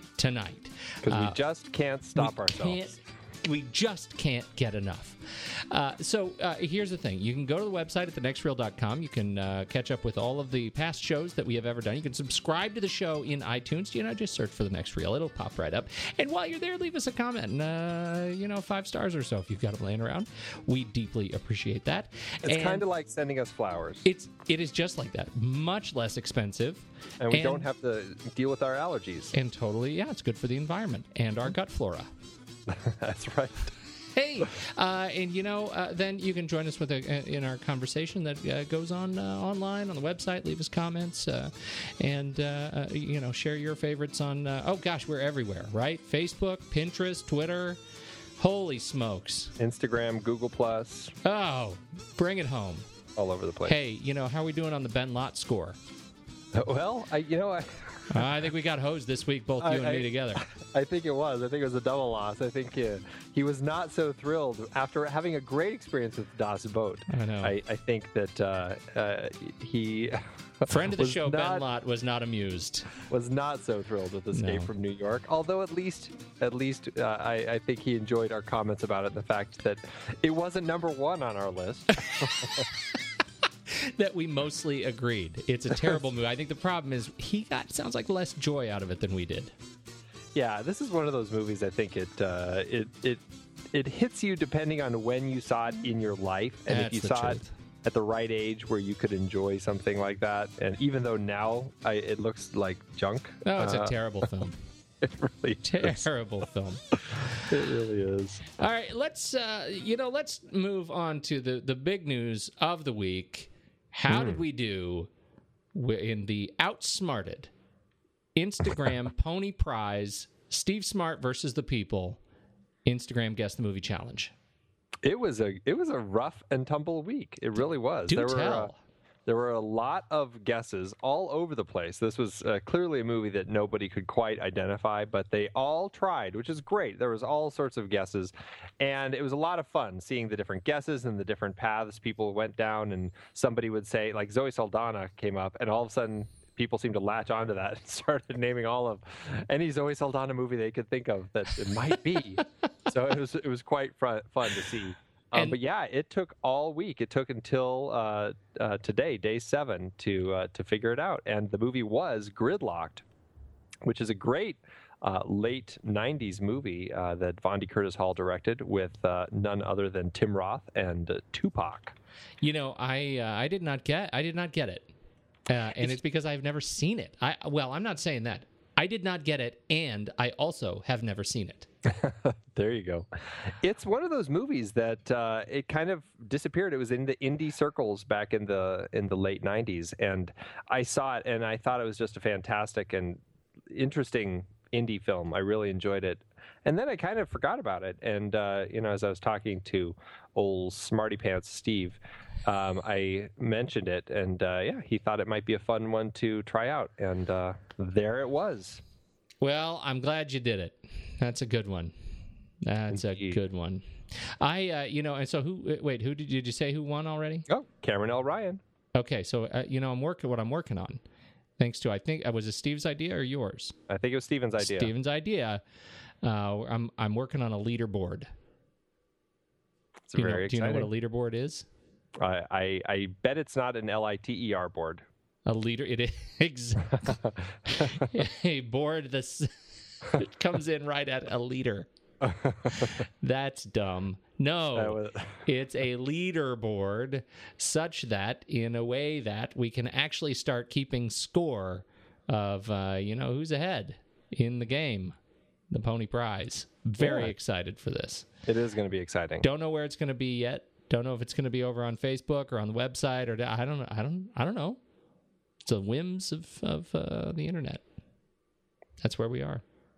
tonight. Because Uh, we just can't stop we ourselves. can't- we just can't get enough. Uh, so uh, here's the thing you can go to the website at thenextreel.com. You can uh, catch up with all of the past shows that we have ever done. You can subscribe to the show in iTunes. You know, just search for the next reel, it'll pop right up. And while you're there, leave us a comment. And, uh, you know, five stars or so if you've got them laying around. We deeply appreciate that. It's kind of like sending us flowers. It's it is just like that, much less expensive, and we don't have to deal with our allergies. and totally yeah, it's good for the environment and our gut flora. That's right. hey, uh, and you know, uh, then you can join us with a, in our conversation that uh, goes on uh, online on the website. Leave us comments uh, and uh, uh, you know share your favorites on. Uh, oh gosh, we're everywhere, right? Facebook, Pinterest, Twitter. Holy smokes! Instagram, Google Plus, Oh, bring it home. all over the place. Hey, you know how are we doing on the Ben Lot score? Well, I, you know, I, I think we got hosed this week, both you I- and I- me together. I think it was. I think it was a double loss. I think uh, he was not so thrilled after having a great experience with Das Boat. I know. I, I think that uh, uh, he Friend of the show, Ben not- Lot, was not amused. was not so thrilled with Escape No. from New York. Although at least, at least, uh, I, I think he enjoyed our comments about it. and The fact that it wasn't number one on our list. that we mostly agreed. It's a terrible movie. I think the problem is he got sounds like less joy out of it than we did. yeah, this is one of those movies. I think it uh, it it it hits you depending on when you saw it in your life, and That's if you saw truth. it at the right age where you could enjoy something like that. And even though now I, it looks like junk, Oh, it's uh, a terrible film. it really is. terrible film. It really is. All right, let's uh, you know let's move on to the the big news of the week. How did we do in the outsmarted Instagram Pony Prize Steve Smart versus the People Instagram Guess the Movie Challenge? It was a it was a rough and tumble week. It really was. Do there tell. were uh, There were a lot of guesses all over the place. This was uh, clearly a movie that nobody could quite identify, but they all tried, which is great. There was all sorts of guesses, and it was a lot of fun seeing the different guesses and the different paths people went down. And somebody would say, like Zoe Saldana came up, and all of a sudden people seemed to latch onto that and started naming all of any Zoe Saldana movie they could think of that it might be. so it was it was quite fun, fun to see. Um, but yeah, it took all week. It took until uh, uh, today, day seven, to uh, to figure it out. And the movie was Gridlock'd, which is a great uh, late '90s movie uh, that Vondie Curtis Hall directed with uh, none other than Tim Roth and uh, Tupac. You know, I uh, I did not get I did not get it, uh, and it's because I've never seen it. I well, I'm not saying that. I did not get it, and I also have never seen it. There you go. It's one of those movies that uh, it kind of disappeared. It was in the indie circles back in the in the late '90s, and I saw it and I thought it was just a fantastic and interesting indie film. I really enjoyed it, and then I kind of forgot about it. And uh, you know, as I was talking to old smarty pants Steve, um, I mentioned it, and uh, yeah, he thought it might be a fun one to try out, and uh, there it was. Well, I'm glad you did it. That's a good one. That's a good one. I, uh, you know, and so who? Wait, who did, did you say who won already? Oh, Cameron L. Ryan. Okay, so uh, you know, I'm working what I'm working on. Thanks to I think uh, was it Steve's idea or yours? I think it was Steven's idea. Steven's idea. Uh, I'm I'm working on a leaderboard. It's Do you, know, do you know what a leaderboard is? I, I I bet it's not an L I T E R board. A leader, it is exactly a board that comes in right at a leader. That's dumb. No, That was- it's a leaderboard such that, in a way, that we can actually start keeping score of, uh, you know, who's ahead in the game, the Pony Prize. Very Yeah. excited for this. it is going to be exciting. Don't know where it's going to be yet. Don't know if it's going to be over on Facebook or on the website or I don't know. I don't. I don't know. It's the whims of of uh, the internet. That's where we are.